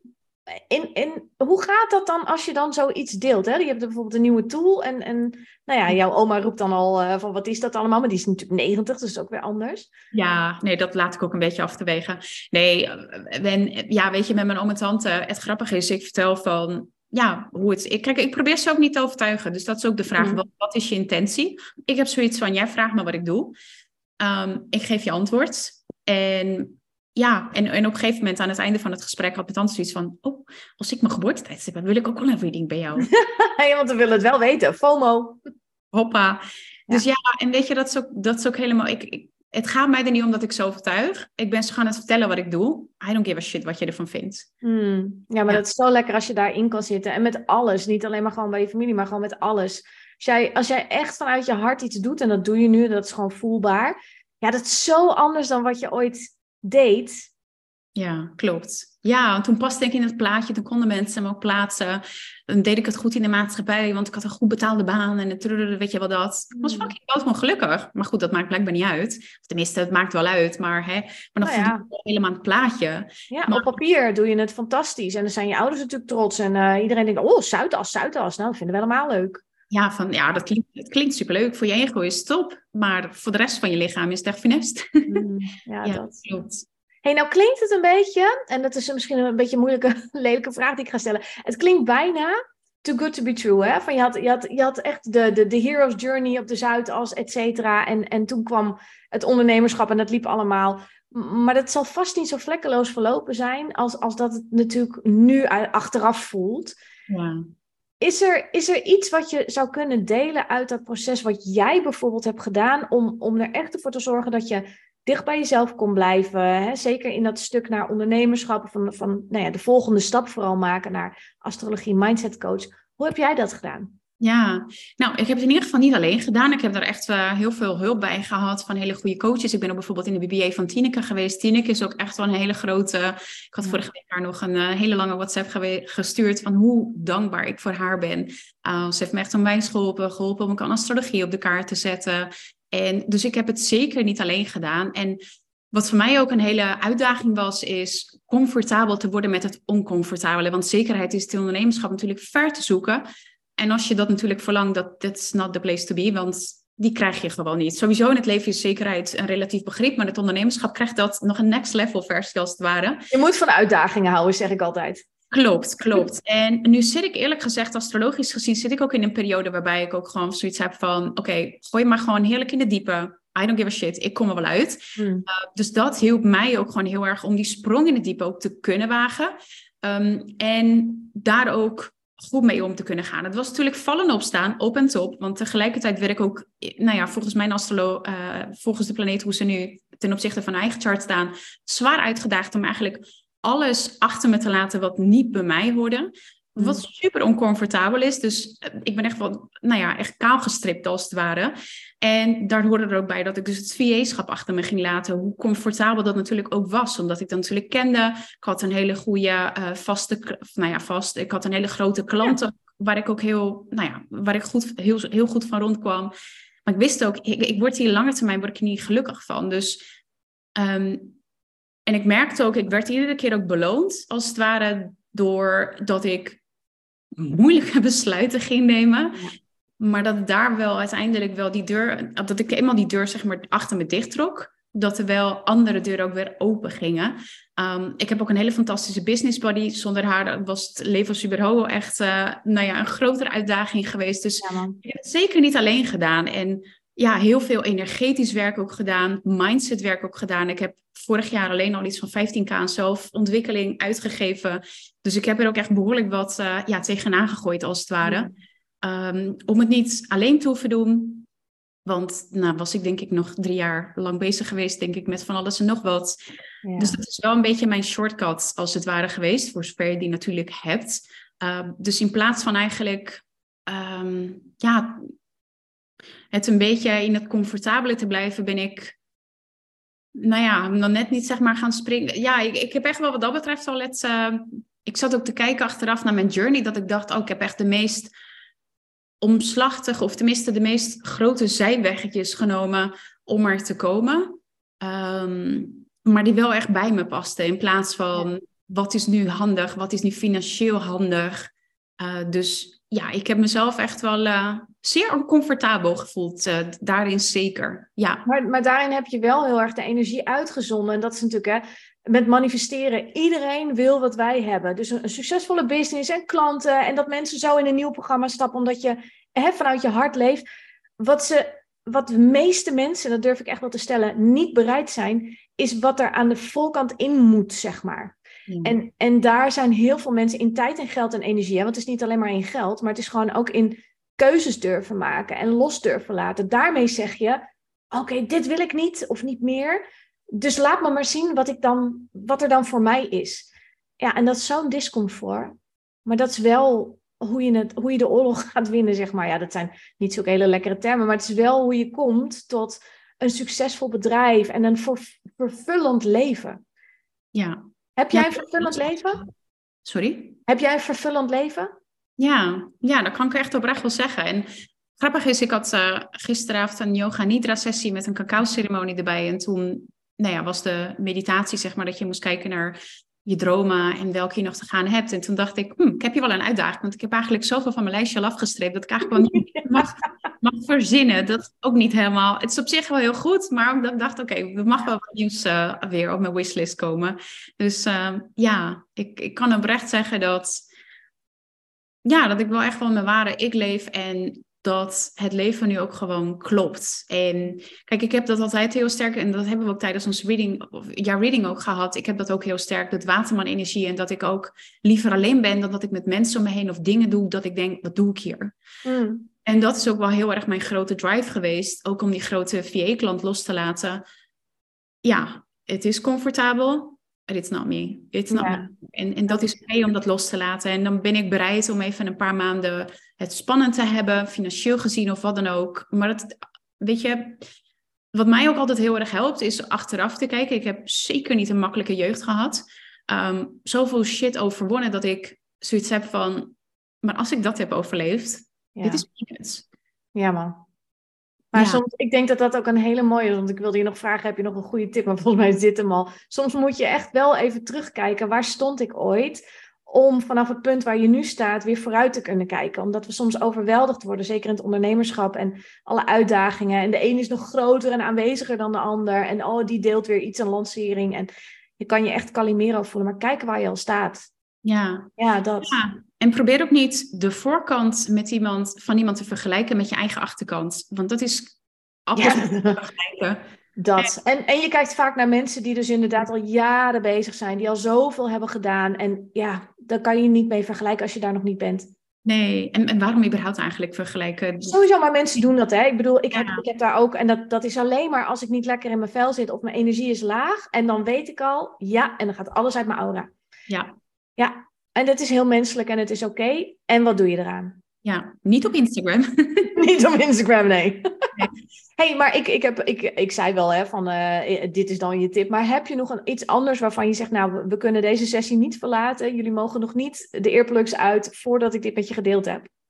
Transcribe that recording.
en, en hoe gaat dat dan als je dan zoiets deelt? Hè? Je hebt bijvoorbeeld een nieuwe tool en, en nou ja, jouw oma roept dan al uh, van wat is dat allemaal? Maar die is natuurlijk 90, dus dat is ook weer anders. Ja, nee, dat laat ik ook een beetje af te wegen. Nee, en, ja, weet je, met mijn oom en tante, het grappige is, ik vertel van ja, hoe het. Ik, kijk, ik probeer ze ook niet te overtuigen. Dus dat is ook de vraag: mm. wat, wat, is je intentie? Ik heb zoiets van: jij vraagt me wat ik doe. Um, ik geef je antwoord. En ja, en, en op een gegeven moment aan het einde van het gesprek had mijn tante zoiets van: Oh, als ik mijn geboortetijd heb, wil ik ook wel een reading bij jou. ja, want we willen het wel weten. FOMO. Hoppa. Dus ja, en weet je, dat is ook, dat is ook helemaal. Ik, ik, het gaat mij er niet om dat ik zo overtuig. Ik ben ze gaan het vertellen wat ik doe. I don't give a shit wat je ervan vindt. Hmm. Ja, maar dat is zo lekker als je daarin kan zitten. En met alles. Niet alleen maar gewoon bij je familie, maar gewoon met alles. Als jij, als jij echt vanuit je hart iets doet, en dat doe je nu, dat is gewoon voelbaar. Ja, dat is zo anders dan wat je ooit deed. Ja, klopt. Ja, toen paste ik in het plaatje, toen konden mensen me ook plaatsen. Dan deed ik het goed in de maatschappij, want ik had een goed betaalde baan en het weet je wel dat. Ik was mm. fucking gewoon gelukkig. Maar goed, dat maakt blijkbaar niet uit. Tenminste, het maakt wel uit, maar, hè, maar dan nou ja. helemaal het plaatje. Ja, op papier doe je het fantastisch. En dan zijn je ouders natuurlijk trots. En uh, iedereen denkt, oh, Zuidas, Zuidas. Nou, dat vinden we helemaal leuk. Ja, van, ja dat, klinkt, dat klinkt superleuk. Voor je ego is het top. Maar voor de rest van je lichaam is het echt funest. Mm, ja, ja, dat klopt hey, nou klinkt het een beetje, en dat is misschien een beetje een moeilijke, lelijke vraag die ik ga stellen. Het klinkt bijna too good to be true, hè? Van je, had, je, had, je had echt de, de, de hero's journey op de Zuidas, et cetera. En, en toen kwam het ondernemerschap en dat liep allemaal. Maar dat zal vast niet zo vlekkeloos verlopen zijn als, als dat het natuurlijk nu achteraf voelt. Ja. Is er, is er iets wat je zou kunnen delen uit dat proces, wat jij bijvoorbeeld hebt gedaan, om, om er echt voor te zorgen dat je dicht bij jezelf kon blijven. Hè? Zeker in dat stuk naar ondernemerschap, van, van nou ja, de volgende stap vooral maken naar astrologie, mindset coach. Hoe heb jij dat gedaan? Ja, nou, ik heb het in ieder geval niet alleen gedaan. Ik heb daar echt uh, heel veel hulp bij gehad van hele goede coaches. Ik ben ook bijvoorbeeld in de BBA van Tineke geweest. Tineke is ook echt wel een hele grote... Ik had vorige week haar nog een uh, hele lange WhatsApp gestuurd van hoe dankbaar ik voor haar ben. Uh, ze heeft me echt onwijs geholpen, geholpen om een astrologie op de kaart te zetten. En dus ik heb het zeker niet alleen gedaan. En wat voor mij ook een hele uitdaging was, is comfortabel te worden met het oncomfortabele. Want zekerheid is het ondernemerschap natuurlijk ver te zoeken. En als je dat natuurlijk verlangt, dat that's not the place to be, want die krijg je gewoon niet. Sowieso in het leven is zekerheid een relatief begrip, maar het ondernemerschap krijgt dat nog een next level versie als het ware. Je moet van uitdagingen houden, zeg ik altijd. Klopt, klopt. En nu zit ik eerlijk gezegd, astrologisch gezien, zit ik ook in een periode waarbij ik ook gewoon zoiets heb van, oké, gooi maar gewoon heerlijk in de diepe. I don't give a shit, ik kom er wel uit. Hmm. Uh, dus dat hielp mij ook gewoon heel erg om die sprong in het diepe ook te kunnen wagen. Um, en daar ook goed mee om te kunnen gaan. Het was natuurlijk vallen opstaan, op en top. Want tegelijkertijd werd ik ook, nou ja, volgens mijn astrolo, uh, volgens de planeet hoe ze nu ten opzichte van eigen chart staan, zwaar uitgedaagd om eigenlijk alles achter me te laten wat niet bij mij hoorde. Wat mm. super oncomfortabel is. Dus eh, ik ben echt wel, nou ja, echt kaal gestript als het ware. En daar hoorde er ook bij dat ik dus het VA-schap achter me ging laten. Hoe comfortabel dat natuurlijk ook was. Omdat ik dat natuurlijk kende. Ik had een hele goede uh, vaste, nou ja, vast. Ik had een hele grote klanten waar ik ook heel, nou ja, waar ik goed, heel, heel goed van rondkwam. Maar ik wist ook, ik, ik word hier lange termijn word ik niet gelukkig van. Dus um, en ik merkte ook, ik werd iedere keer ook beloond, als het ware, doordat ik moeilijke besluiten ging nemen. Maar dat daar wel uiteindelijk wel die deur, dat ik eenmaal die deur zeg maar achter me dicht trok, dat er wel andere deuren ook weer open gingen. Um, ik heb ook een hele fantastische business buddy. Zonder haar was het leven Superho echt uh, nou ja, een grotere uitdaging geweest. Dus ik heb het zeker niet alleen gedaan. En ja, heel veel energetisch werk ook gedaan, mindset werk ook gedaan. Ik heb vorig jaar alleen al iets van 15k aan zelfontwikkeling uitgegeven. Dus ik heb er ook echt behoorlijk wat uh, ja, tegenaan gegooid, als het ware. Um, om het niet alleen te hoeven doen. Want nou was ik denk ik nog drie jaar lang bezig geweest, denk ik, met van alles en nog wat. Dus dat is wel een beetje mijn shortcut, als het ware geweest, voor zover je die natuurlijk hebt. Uh, dus in plaats van eigenlijk um, ja, het een beetje in het comfortabele te blijven, ben ik, nou ja, dan net niet zeg maar gaan springen. Ja, ik, ik heb echt wel wat dat betreft al het. Uh, ik zat ook te kijken achteraf naar mijn journey, dat ik dacht, oh, ik heb echt de meest omslachtige, of tenminste de meest grote zijweggetjes genomen om er te komen. Um, maar die wel echt bij me pasten. In plaats van wat is nu handig, wat is nu financieel handig. Uh, dus ja, ik heb mezelf echt wel uh, zeer oncomfortabel gevoeld. Uh, daarin zeker. Ja. Maar, maar daarin heb je wel heel erg de energie uitgezonden. En dat is natuurlijk hè, met manifesteren. Iedereen wil wat wij hebben. Dus een, een, succesvolle business en klanten. En dat mensen zo in een nieuw programma stappen. Omdat je hè, vanuit je hart leeft. Wat, ze, wat de meeste mensen, dat durf ik echt wel te stellen, niet bereid zijn. Is wat er aan de voorkant in moet, zeg maar. En, en daar zijn heel veel mensen in tijd en geld en energie. Hè? Want het is niet alleen maar in geld, maar het is gewoon ook in keuzes durven maken en los durven laten. Daarmee zeg je: Oké, dit wil ik niet of niet meer. Dus laat me maar zien wat, ik dan, wat er dan voor mij is. Ja, en dat is zo'n discomfort. Maar dat is wel hoe je, het, hoe je de oorlog gaat winnen, zeg maar. Ja, dat zijn niet zulke hele lekkere termen, maar het is wel hoe je komt tot een succesvol bedrijf en een vervullend leven. Ja, heb jij een vervullend leven? Sorry? Heb jij een vervullend leven? Ja, ja, dat kan ik echt oprecht wel zeggen. En grappig is, ik had uh, gisteravond een yoga nidra sessie met een cacao ceremonie erbij. En toen nou ja, was de meditatie, zeg maar, dat je moest kijken naar je dromen en welke je nog te gaan hebt. En toen dacht ik, hm, ik heb hier wel een uitdaging, want ik heb eigenlijk zoveel van mijn lijstje al afgestreept dat ik eigenlijk wel niet mag, mag verzinnen. Dat is ook niet helemaal. Het is op zich wel heel goed, maar ik dacht, oké, er mag wel wat nieuws uh, weer op mijn wishlist komen. Dus uh, ja, ik, ik kan oprecht zeggen dat, ja, dat ik wel echt wel mijn ware ik leef en dat het leven nu ook gewoon klopt. En kijk, ik heb dat altijd heel sterk, en dat hebben we ook tijdens onze reading, of ja, reading ook gehad. Ik heb dat ook heel sterk, dat waterman-energie. En dat ik ook liever alleen ben dan dat ik met mensen om me heen of dingen doe, dat ik denk, wat doe ik hier? Mm. En dat is ook wel heel erg mijn grote drive geweest, ook om die grote VA-klant los te laten. Ja, het is comfortabel, it's not me. It's not me. En, en dat is oké om dat los te laten. En dan ben ik bereid om even een paar maanden het spannend te hebben, financieel gezien of wat dan ook. Maar dat, weet je, wat mij ook altijd heel erg helpt, is achteraf te kijken. Ik heb zeker niet een makkelijke jeugd gehad. Um, zoveel shit overwonnen dat ik zoiets heb van, maar als ik dat heb overleefd, dit is peanuts. Ja man. Maar soms, ik denk dat dat ook een hele mooie is. Want ik wilde je nog vragen, heb je nog een goede tip? Maar volgens mij zit hem al. Soms moet je echt wel even terugkijken. Waar stond ik ooit? Om vanaf het punt waar je nu staat weer vooruit te kunnen kijken. Omdat we soms overweldigd worden, zeker in het ondernemerschap en alle uitdagingen. En de een is nog groter en aanweziger dan de ander. En oh, die deelt weer iets aan lancering. En je kan je echt Calimero voelen. Maar kijk waar je al staat. Ja. Ja, dat. Ja. En probeer ook niet de voorkant met iemand, van iemand te vergelijken met je eigen achterkant. Want dat is appels ja. vergelijken. Dat. En, en je kijkt vaak naar mensen die dus inderdaad al jaren bezig zijn, die al zoveel hebben gedaan. En ja, daar kan je niet mee vergelijken als je daar nog niet bent. Nee, en, en waarom überhaupt eigenlijk vergelijken? Sowieso, maar mensen doen dat, hè. Ik bedoel, ik, heb, ik heb daar ook, en dat, dat is alleen maar als ik niet lekker in mijn vel zit of mijn energie is laag. En dan weet ik al, ja, en dan gaat alles uit mijn aura. Ja. Ja, en dat is heel menselijk en het is oké. En wat doe je eraan? Ja, niet op Instagram. niet op Instagram, nee. hey, maar ik, ik, heb, ik, ik zei wel hè, van uh, dit is dan je tip. Maar heb je nog een, iets anders waarvan je zegt, nou, we kunnen deze sessie niet verlaten. Jullie mogen nog niet de earplugs uit voordat ik dit met je gedeeld heb.